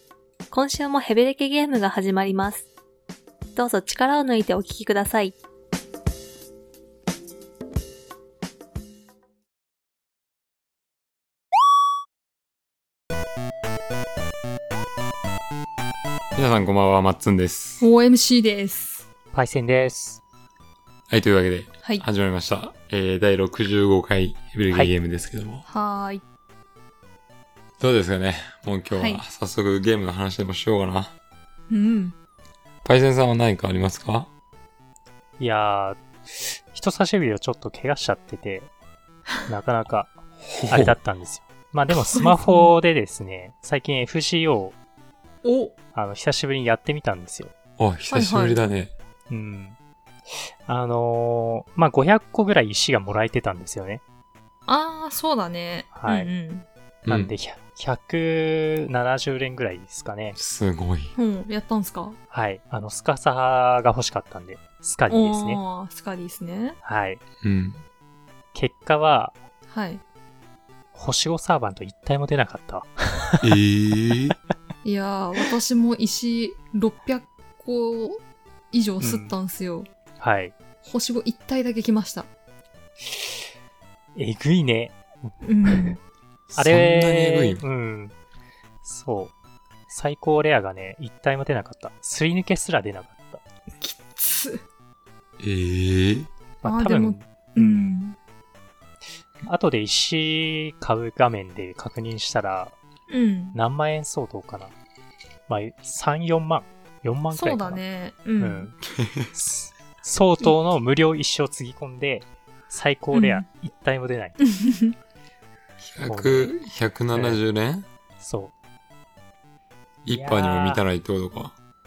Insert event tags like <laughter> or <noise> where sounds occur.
今週もヘベレケゲームが始まります。どうぞ力を抜いてお聞きください。皆さんこんばんは、まっつんです。 OMC です。パイセンです。はい、というわけで、はい。始まりました。えー、第65回ヘビルゲはいーゲームですけども。はーい。どうですかねもう今は日いは早速ゲームの話でもしようかな。うん。パイセンさんは何かありますかいやー、人差し指をちょっと怪我しちゃってて、なかなかあれだったんですよ。まあでもスマホでですね、最近 FCO をおあの久しぶりにやってみたんですよ。お、久しぶりだね。うん。あのー、まあ500個ぐらい石がもらえてたんですよね。あー、そうだね。はいうんなんでうひゃ170連ぐらいですかね。すごい。うん。うん、やったんすかはい。あの、スカサが欲しかったんで、スカリーですね。おー、スカリですね。はい。うん。結果は、はい。星5サーバンと一体も出なかった。えー、いやー、私も石600個以上吸ったんすよ。はい。星5一体だけ来ました。えぐいね。 <laughs> うん。そんあれなにえぐいのうん。そう。最高レアがね、一体も出なかった。すり抜けすら出なかった。きつ。えー、まああ、ー多で分も、うん。後で石買う画面で確認したら、うん。何万円相当かな。まあ、3、4万。4万くそらいうかな。だ。ね。う。うん <laughs> ん。す <laughs> 相当の無料石をつぎ込んで、最高レうアん、一体も出ない。 100、170連そう。一波にも満たないってことか。